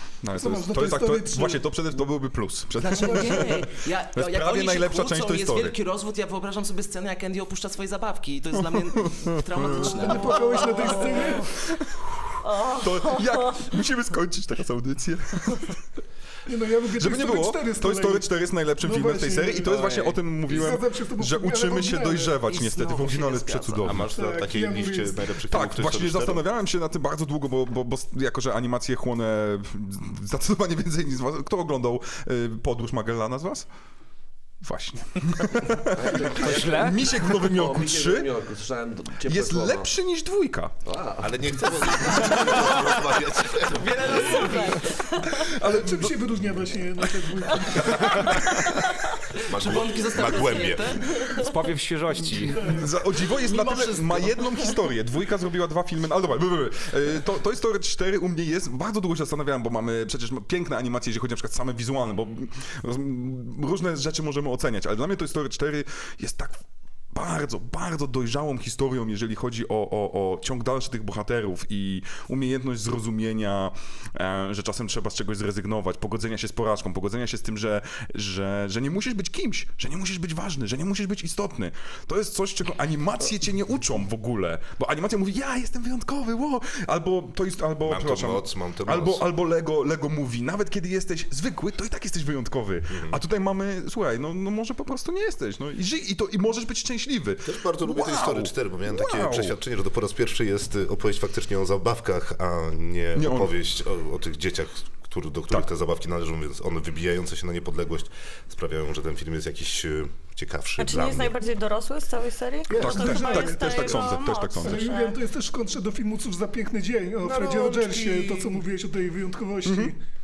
No, ale to Co jest, masz do to Toy jest, tak, to, Story trzy? właśnie to przede to byłby plus. Przed... Dlaczego nie? Ja, To jest jak prawie oni najlepsza się kłócą, część Toy jest Story. wielki rozwód, ja wyobrażam sobie scenę, jak Andy opuszcza swoje zabawki i to jest dla mnie traumatyczne. Płakałeś na tej scenie? To jak musimy skończyć teraz audycję? Nie no, ja lubię Żeby nie Toy Story było, 4 z Toy Story kolei. 4 jest najlepszym No filmem w tej właśnie. serii i to jest właśnie o tym mówiłem, Zgadzam się, to że był wspaniale uczymy się oryginalny. dojrzewać I niestety, bo znowu się finał nie jest zgadza. A przecudowny. masz na Tak, takiej Keanu liście Reeves. najlepszych Tak, filmów właśnie Toy Story 4? zastanawiałem się na tym bardzo długo, bo, bo, bo jako, że animacje chłonę zdecydowanie więcej niż was. Kto oglądał y, Podróż Magellana z was? Właśnie. To Tak? źle? Misiek w Nowym O, Jorku Mickey w 3 Nowym Jorku, słyszałem do- ciepłe jest słowa. lepszy niż dwójka. A, Ale nie chcę rozmawiać. Znaczy, Ale no- czym się wyróżnia właśnie na te dwójki? Ma Czy głę- wątki zostały Ma głębie. rozwinięte? Spowiew świeżości. Za, o dziwo jest Mimo na tyle, wszystko. ma jedną historię. Dwójka zrobiła dwa filmy, ale dobra, by, by, by. To, Toy Story 4 u mnie jest, bardzo długo się zastanawiałem, bo mamy przecież piękne animacje, jeżeli chodzi na przykład same wizualne, bo roz, różne rzeczy możemy oceniać, ale dla mnie Toy Story 4 jest tak bardzo, bardzo dojrzałą historią, jeżeli chodzi o, o, o ciąg dalszy tych bohaterów i umiejętność zrozumienia, e, że czasem trzeba z czegoś zrezygnować, pogodzenia się z porażką, pogodzenia się z tym, że, że, że nie musisz być kimś, że nie musisz być ważny, że nie musisz być istotny. To jest coś, czego animacje cię nie uczą w ogóle, bo animacja mówi, ja jestem wyjątkowy, wow! albo to jest, albo, Mam tą przepraszam, moc, mam tę albo, moc. albo Lego, Lego mówi, nawet kiedy jesteś zwykły, to i tak jesteś wyjątkowy. Mhm. A tutaj mamy, słuchaj, no, no może po prostu nie jesteś, no i żyj, i, to, i możesz być szczęśliwy. Też bardzo lubię Toy Wow! Story 4, bo miałem takie Wow! przeświadczenie, że to po raz pierwszy jest y, opowieść faktycznie o zabawkach, a nie, Nie o- opowieść o, o tych dzieciach, który, do których Tak. te zabawki należą, więc one wybijające się na niepodległość sprawiają, że ten film jest jakiś y, ciekawszy A czy dla nie jest mnie. najbardziej dorosły z całej serii? Tak, To też, chyba tak, jest też ta tak sądzę, jego też tak moc, sądzę. Ale że- Julian, No to jest też w kontrze do filmuców za piękny dzień, o Fredzie rączki. Rogersie, to co mówiłeś o tej wyjątkowości.